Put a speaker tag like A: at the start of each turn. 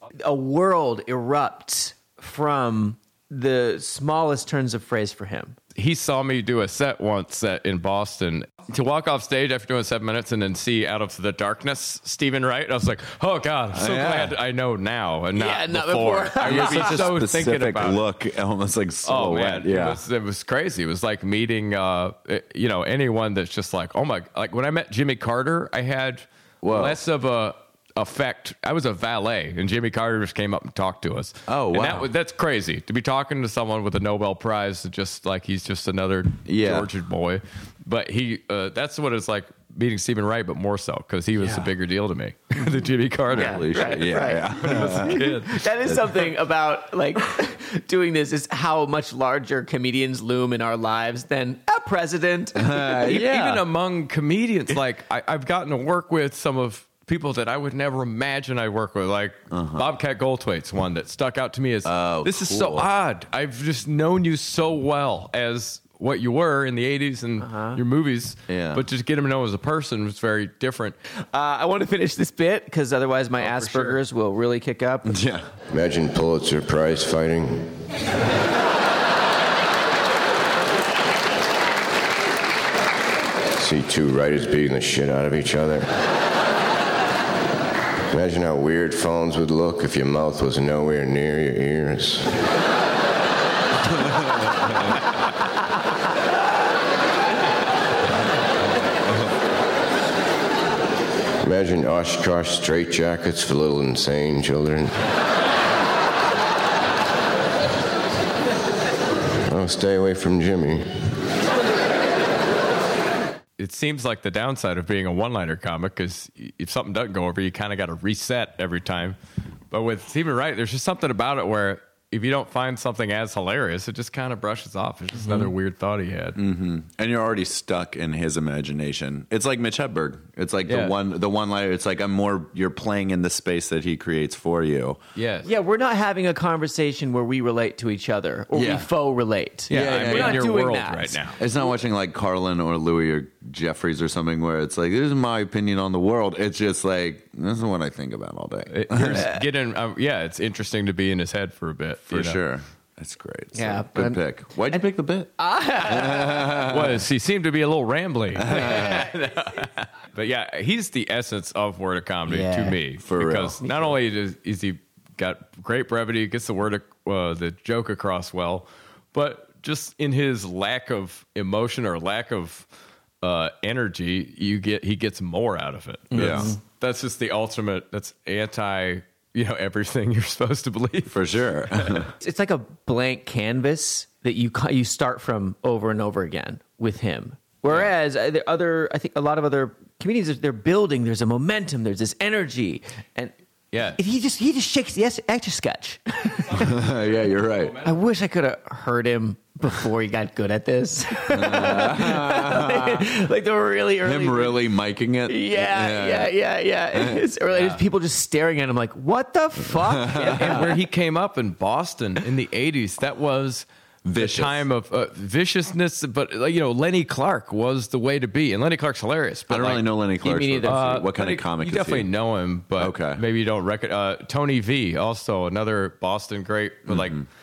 A: a world erupts from the smallest turns of phrase for him.
B: He saw me do a set once at, in Boston. To walk off stage after doing seven minutes and then see out of the darkness Steven Wright, I was like, "Oh God, I'm so
C: Yeah.
B: glad I know now and not
A: Yeah, not
B: before."
A: before.
B: I
C: was
B: was
C: such
B: so thinking
C: specific
B: about it.
C: look, almost like
B: Oh
C: silhouette.
B: man,
C: yeah.
B: it was, it was crazy. It was like meeting, uh, you know, anyone that's just like, oh my, like when I met Jimmy Carter, I had
C: Whoa.
B: less of a effect. I was a valet, and Jimmy Carter just came up and talked to us.
C: Oh,
B: And
C: wow.
B: that was, that's crazy to be talking to someone with a Nobel Prize, just like he's just another
C: Yeah.
B: Georgia boy. But he, uh, that's what it's like meeting Steven Wright, but more so because he was a bigger deal to me than Jimmy Carter.
C: Holy shit.
A: right,
C: yeah,
A: right.
C: yeah.
B: When I was a kid.
A: That is something about like doing this is how much larger comedians loom in our lives than a president.
B: E-
C: yeah.
B: Even among comedians, like I, I've gotten to work with some of people that I would never imagine I'd work with. Like Bobcat Goldthwait's one that stuck out to me as
C: Oh,
B: this is so odd. I've just known you so well as what you were in the 80s and your movies.
C: Yeah.
B: But just get him to know as a person was very different.
A: Uh, I want to finish this bit because otherwise my
B: Oh, for sure.
A: Asperger's will really kick up.
C: Yeah.
D: Imagine Pulitzer Prize fighting. See two writers beating the shit out of each other. Imagine how weird phones would look if your mouth was nowhere near your ears. Imagine Oshkosh straitjackets for little insane children. Oh, stay away from Jimmy.
B: It seems like the downside of being a one-liner comic is if something doesn't go over, you kind of got to reset every time. But with Steven Wright, there's just something about it where if you don't find something as hilarious, it just kind of brushes off. It's just another weird thought he had.
C: And you're already stuck in his imagination. It's like Mitch Hedberg. It's like
B: Yeah.
C: the one the one liner. It's like I'm more you're playing in the space that he creates for you.
B: Yes.
A: Yeah, we're not having a conversation where we relate to each other or
C: Yeah.
A: we faux relate.
B: Yeah,
C: Yeah, yeah,
A: We're
B: in
A: not
B: your
A: doing
B: world
A: that.
B: right now.
C: It's not watching like Carlin or Louis or Jefferies or something where it's like this is my opinion on the world. It's just like this is what I think about all day.
B: It- getting, uh, yeah, it's interesting to be in his head for a bit.
C: For
B: you know?
C: sure. That's great. So,
A: Yeah,
C: good
A: and-
C: pick. Why'd you pick the bit?
B: was he seemed to be a little rambling. but yeah, he's the essence of word of comedy
A: Yeah.
B: to me.
C: For real.
B: because not only does is he got great brevity, gets the word uh, the joke across well, but just in his lack of emotion or lack of uh, energy, you get he gets more out of it. That's, that's just the ultimate. That's anti. You know everything you're supposed to believe.
C: For sure.
A: it's like a blank canvas that you you start from over and over again with him. Whereas uh, the other, I think a lot of other comedians, they're building. There's a momentum. There's this energy, and
B: Yeah.
A: if he just he just shakes the etch a sketch.
C: yeah, you're right.
A: I wish I could have heard him before he got good at this. like, like the really early.
C: Him really miking it.
A: Yeah, yeah, yeah, yeah. It's early. It's people just staring at him like, "What the fuck?"
B: and where he came up in Boston in the 80s, that was
C: Vicious.
B: the time of uh, viciousness. But, like, you know, Lenny Clarke was the way to be. And Lenny Clarke's hilarious. But
C: I don't
B: like,
C: really know Lenny Clarke.
A: me
B: uh,
C: what kind
B: Lenny-
C: of comic
B: You
C: is
B: definitely
C: he?
B: know him, but
C: Okay.
B: maybe you don't reckon. Uh, Tony V, also another Boston great. But, like,
C: Mm-hmm.